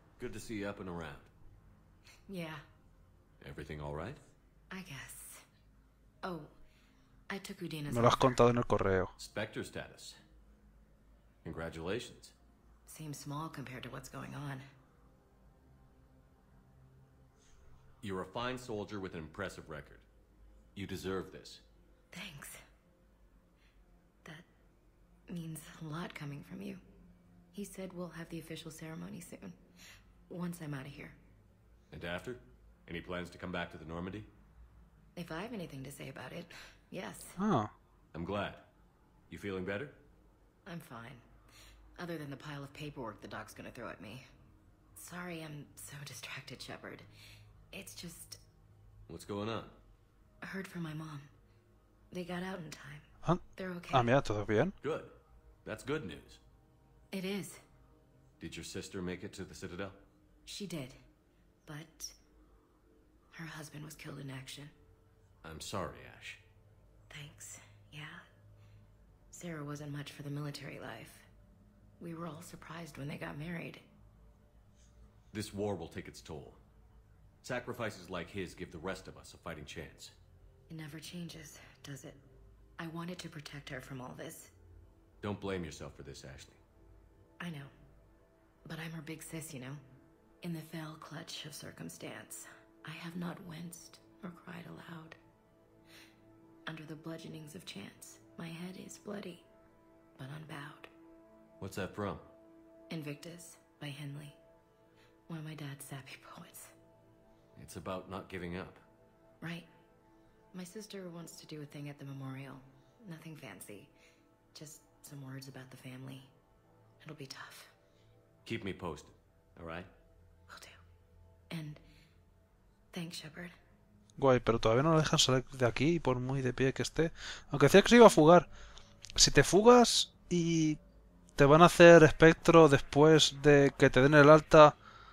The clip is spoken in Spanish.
Good to see you up and around. Yeah, Everything all right? I guess. Oh, I took Udina's Me lo has offer. contado en el correo. Spectre status. Congratulations. Seems small compared to what's going on. You're a fine soldier with an impressive record. You deserve this. Thanks. That means a lot coming from you. He said we'll have the official ceremony soon. Once I'm out of here. And after? Any plans to come back to the Normandy? If I have anything to say about it, yes, Ah, I'm glad. You feeling better? I'm fine. Other than the pile of paperwork the doc's gonna throw at me. Sorry I'm so distracted, Shepard. It's just What's going on? I heard from my mom. They got out in time. Huh? They're okay. ah, mira, todo bien. Good. That's good news. It is. Did your sister make it to the Citadel? She did. But her husband was killed in action. I'm sorry, Ash. Thanks. Yeah. Sarah wasn't much for the military life. We were all surprised when they got married. This war will take its toll. Sacrifices like his give the rest of us a fighting chance. It never changes, does it? I wanted to protect her from all this. Don't blame yourself for this, Ashley. I know. But I'm her big sis, you know? In the fell clutch of circumstance, I have not winced or cried aloud. Under the bludgeonings of chance, my head is bloody, but unbowed. What's that from? Invictus by Henley, one of my dad's sappy poets. It's about not giving up. Right. My sister wants to do a thing at the memorial. Nothing fancy. Just some words about the family. It'll be tough. Keep me posted, alright? Will do. And thanks, Shepard. Guay, pero todavía no lo dejan salir de aquí, por muy de pie que esté. Aunque decía que se iba a fugar. Si te fugas y te van a hacer espectro después de que te den el alta,